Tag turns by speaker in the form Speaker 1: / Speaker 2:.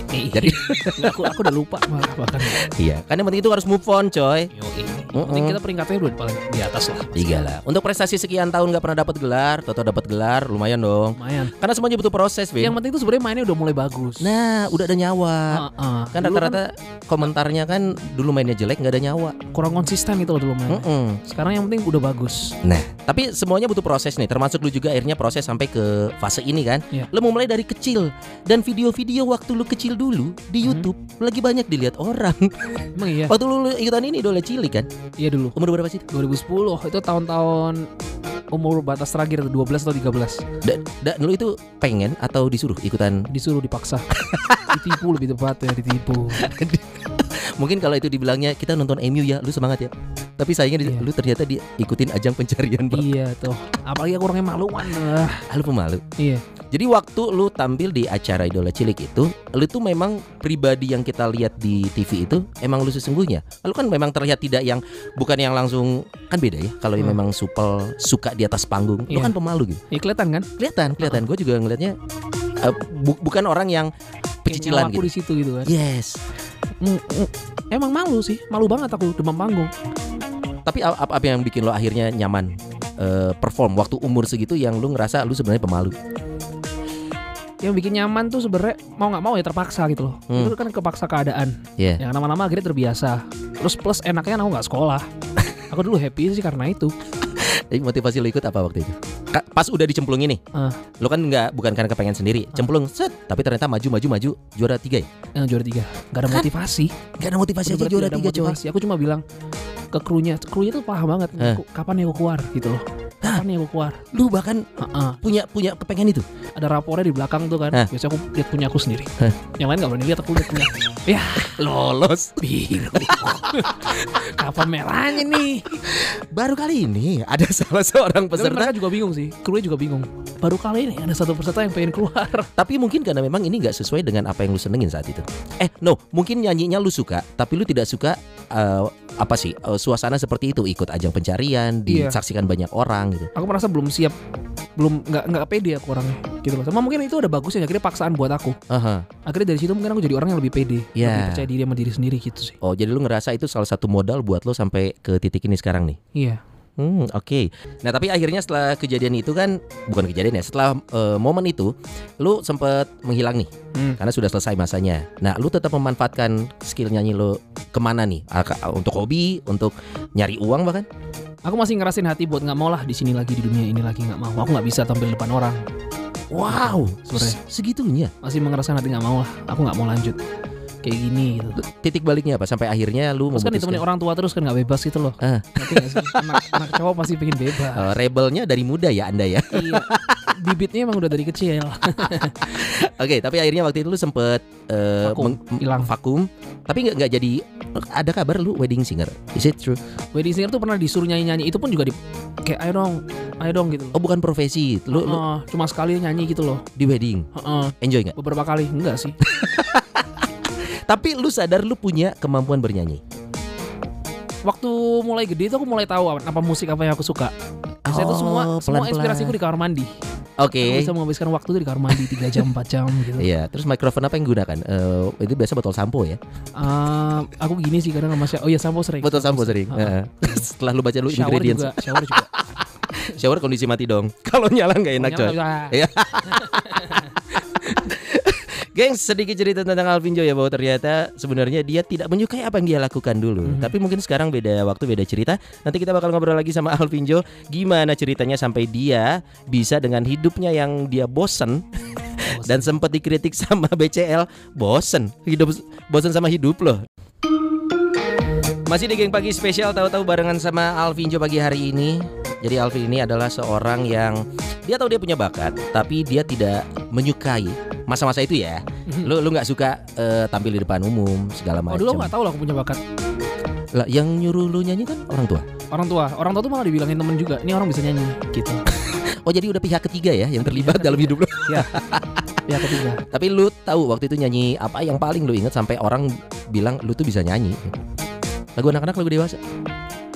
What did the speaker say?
Speaker 1: Eh,
Speaker 2: Jadi
Speaker 1: Nggak, aku aku udah lupa malah bahkan.
Speaker 2: iya, kan yang penting itu harus move on, coy.
Speaker 1: eh. Penting kita peringkatnya udah paling di atas lah.
Speaker 2: Tiga lah. Untuk prestasi sekian tahun nggak pernah dapat gelar, Toto dapat gelar, lumayan dong.
Speaker 1: Lumayan.
Speaker 2: Karena semuanya butuh proses, Vin.
Speaker 1: Yang penting tuh sebenarnya mainnya udah mulai bagus.
Speaker 2: Nah, udah ada nyawa.
Speaker 1: Heeh.
Speaker 2: Kan
Speaker 1: Dulu
Speaker 2: rata-rata komentarnya kan dulu mainnya jelek nggak ada nyawa.
Speaker 1: kurang konsisten itu loh dulu mainnya.
Speaker 2: Mm-mm.
Speaker 1: Sekarang yang penting udah bagus.
Speaker 2: Nah, tapi semuanya butuh proses nih, termasuk lu juga akhirnya proses sampai ke fase ini kan.
Speaker 1: Iya.
Speaker 2: Lu mulai dari kecil dan video-video waktu lu kecil dulu di
Speaker 1: Mhm.
Speaker 2: YouTube lagi banyak dilihat orang.
Speaker 1: Emang iya.
Speaker 2: Waktu lu lu ikutan ini idola cilik kan.
Speaker 1: Iya dulu.
Speaker 2: Umur berapa sih?
Speaker 1: 2010 itu tahun-tahun umur batas terakhir 12 atau 13
Speaker 2: Da- da- lu itu pengen atau disuruh ikutan?
Speaker 1: disuruh dipaksa ditipu lebih tepatnya ditipu
Speaker 2: Mungkin kalau itu dibilangnya kita nonton MU ya, lu semangat ya. Tapi sayangnya di-
Speaker 1: Iya.
Speaker 2: lu ternyata diikutin ajang pencarian Bang.
Speaker 1: iya tuh apalagi aku orangnya maluan lah
Speaker 2: Ah, Lu pemalu.
Speaker 1: iya
Speaker 2: Jadi waktu lu tampil di acara idola cilik itu, lu tuh memang pribadi yang kita lihat di TV itu emang lu sesungguhnya. Lu kan memang terlihat tidak yang bukan yang langsung kan beda ya. Kalau yang
Speaker 1: Hmm.
Speaker 2: memang supel suka di atas panggung, lu
Speaker 1: Iya.
Speaker 2: kan pemalu gitu.
Speaker 1: ya kelihatan kan
Speaker 2: Kelihatan, kelihatan. Gue juga ngelihatnya eh, bu- bukan orang yang pecicilan gitu.
Speaker 1: aku di situ gitu kan
Speaker 2: Yes.
Speaker 1: Mm, mm. emang malu sih malu banget aku demam panggung
Speaker 2: Tapi a- apa, apa yang bikin lo akhirnya nyaman eh, perform waktu umur segitu yang lu ngerasa lu sebenarnya pemalu?
Speaker 1: yang bikin nyaman tuh sebenarnya mau nggak mau ya terpaksa gitu loh
Speaker 2: Hmm.
Speaker 1: itu kan kepaksa keadaan
Speaker 2: Ya.
Speaker 1: yang lama-lama akhirnya terbiasa terus plus enaknya aku nggak sekolah aku dulu happy sih karena itu
Speaker 2: Jadi motivasi lu ikut apa waktu itu? Ka- Pas udah dicemplung ini,
Speaker 1: Ah.
Speaker 2: lu kan nggak bukan karena kepengen sendiri, cemplung set, tapi ternyata maju maju maju juara tiga ya?
Speaker 1: yang juara tiga nggak ada motivasi
Speaker 2: Gak ada motivasi aja
Speaker 1: Bener-bener
Speaker 2: juara
Speaker 1: tidak ada
Speaker 2: tiga coy.
Speaker 1: motivasi. aku cuma bilang ke krunya krunya tuh paham banget
Speaker 2: Eh.
Speaker 1: Ku- kapan ya aku keluar gitu loh kapan ya aku keluar
Speaker 2: Lu bahkan
Speaker 1: Heeh.
Speaker 2: punya punya kepengen itu.
Speaker 1: ada rapornya di belakang tuh kan
Speaker 2: Eh.
Speaker 1: biasanya aku lihat punya aku sendiri
Speaker 2: Eh.
Speaker 1: yang lain nggak berani lihat aku lihat punya ya
Speaker 2: Lolos.
Speaker 1: biru kapan merahnya nih
Speaker 2: Baru kali ini ada salah seorang
Speaker 1: Tapi
Speaker 2: peserta,
Speaker 1: mereka juga bingung sih krunya juga bingung baru kali ini ada satu peserta yang pengen keluar
Speaker 2: tapi mungkin karena memang ini nggak sesuai dengan apa yang lu senengin saat itu. Eh, no, mungkin nyanyinya lu suka, tapi lu tidak suka eh, apa sih eh, suasana seperti itu ikut ajang pencarian,
Speaker 1: Iya.
Speaker 2: disaksikan banyak orang gitu.
Speaker 1: aku merasa belum siap belum nggak nggak pede aku orangnya gitu loh sama mungkin itu ada bagusnya akhirnya paksaan buat aku
Speaker 2: Aha.
Speaker 1: akhirnya dari situ mungkin aku jadi orang yang lebih pede
Speaker 2: Iya.
Speaker 1: lebih percaya diri sama diri sendiri gitu sih
Speaker 2: Oh, jadi lu ngerasa itu salah satu modal buat lu sampai ke titik ini sekarang nih.
Speaker 1: iya
Speaker 2: Hmm, oke. Nah, tapi akhirnya setelah kejadian itu kan bukan kejadian ya, setelah eh, momen itu lu sempet menghilang nih
Speaker 1: Hmm.
Speaker 2: karena sudah selesai masanya. Nah, lu tetap memanfaatkan skill nyanyi lu kemana nih? Aka- Untuk hobi, untuk nyari uang bahkan?
Speaker 1: aku masih ngerasin hati buat nggak mau lah di sini lagi di dunia ini lagi nggak mau aku nggak bisa tampil depan orang
Speaker 2: Wow,
Speaker 1: Sebenarnya.
Speaker 2: se- segitunya.
Speaker 1: masih mengerasin hati nggak mau lah aku nggak mau lanjut kayak gini gitu.
Speaker 2: Titik baliknya apa? Sampai akhirnya lu
Speaker 1: Terus kan ditemenin
Speaker 2: memutuskan.
Speaker 1: orang tua terus kan nggak bebas gitu loh.
Speaker 2: Ah.
Speaker 1: Ngerti nggak sih? Anak, anak cowok pasti pengen bebas.
Speaker 2: Eh, rebelnya dari muda ya Anda ya.
Speaker 1: Iya. Bibitnya emang udah dari kecil.
Speaker 2: Oke, tapi akhirnya waktu itu lu sempet eh,
Speaker 1: Vakum,
Speaker 2: meng- m-
Speaker 1: hilang.
Speaker 2: vakum. Tapi nggak nggak jadi. Ada kabar lu wedding singer? Is it true?
Speaker 1: Wedding singer tuh pernah disuruh nyanyi-nyanyi itu pun juga di kayak ayo dong, ayo dong gitu.
Speaker 2: Oh bukan profesi. Lu, lu
Speaker 1: Heeh, cuma sekali nyanyi gitu loh.
Speaker 2: di wedding.
Speaker 1: Heeh,
Speaker 2: Enjoy nggak?
Speaker 1: beberapa kali enggak sih?
Speaker 2: Tapi lu sadar lu punya kemampuan bernyanyi.
Speaker 1: Waktu mulai gede tuh aku mulai tahu apa, apa musik apa yang aku suka. Nah, Saya tuh semua
Speaker 2: Oh,
Speaker 1: semua
Speaker 2: pelan-pelan.
Speaker 1: inspirasiku di kamar mandi.
Speaker 2: Oke.
Speaker 1: Aku bisa menghabiskan waktu tuh di kamar mandi 3 jam 4 jam gitu.
Speaker 2: Iya, terus mikrofon apa yang gunakan? Eh, itu biasa botol sampo ya.
Speaker 1: Eh, aku gini sih kadang sama Syah- Oh iya sampo sering.
Speaker 2: Botol sampo sering.
Speaker 1: Heeh.
Speaker 2: Heeh. Setelah lu baca lu
Speaker 1: shower
Speaker 2: ingredients.
Speaker 1: juga, shower juga.
Speaker 2: Shower kondisi mati dong. Kalau nyala nggak enak coy.
Speaker 1: Pokoknya nggak bisa.
Speaker 2: Iya. Gengs, sedikit cerita tentang Alvin Joy ya bahwa ternyata sebenarnya dia tidak menyukai apa yang dia lakukan dulu.
Speaker 1: Mhm.
Speaker 2: Tapi mungkin sekarang beda waktu, beda cerita. Nanti kita bakal ngobrol lagi sama Alvin Joy gimana ceritanya sampai dia bisa dengan hidupnya yang dia bosen dan sempat dikritik sama BCL, bosen. Hidup bosen sama hidup loh. Masih di Geng Pagi Spesial tahu-tahu barengan sama Alvin Jo pagi hari ini. Jadi Alvin ini adalah seorang yang dia tahu dia punya bakat, tapi dia tidak menyukai masa-masa itu ya. Lu lu nggak suka eh, tampil di depan umum segala macam.
Speaker 1: Hmm. Oh dulu aku nggak tahu lah aku punya bakat.
Speaker 2: Lah, yang nyuruh lu nyanyi kan orang tua.
Speaker 1: Orang tua, orang tua tuh malah dibilangin temen juga. Ini orang bisa nyanyi gitu.
Speaker 2: Oh, jadi udah pihak ketiga ya yang terlibat dalam hidup lu.
Speaker 1: Ya ketiga.
Speaker 2: Tapi lu tahu waktu itu nyanyi apa yang paling lu inget sampai orang bilang lu tuh bisa nyanyi. Lagu anak-anak lagu dewasa.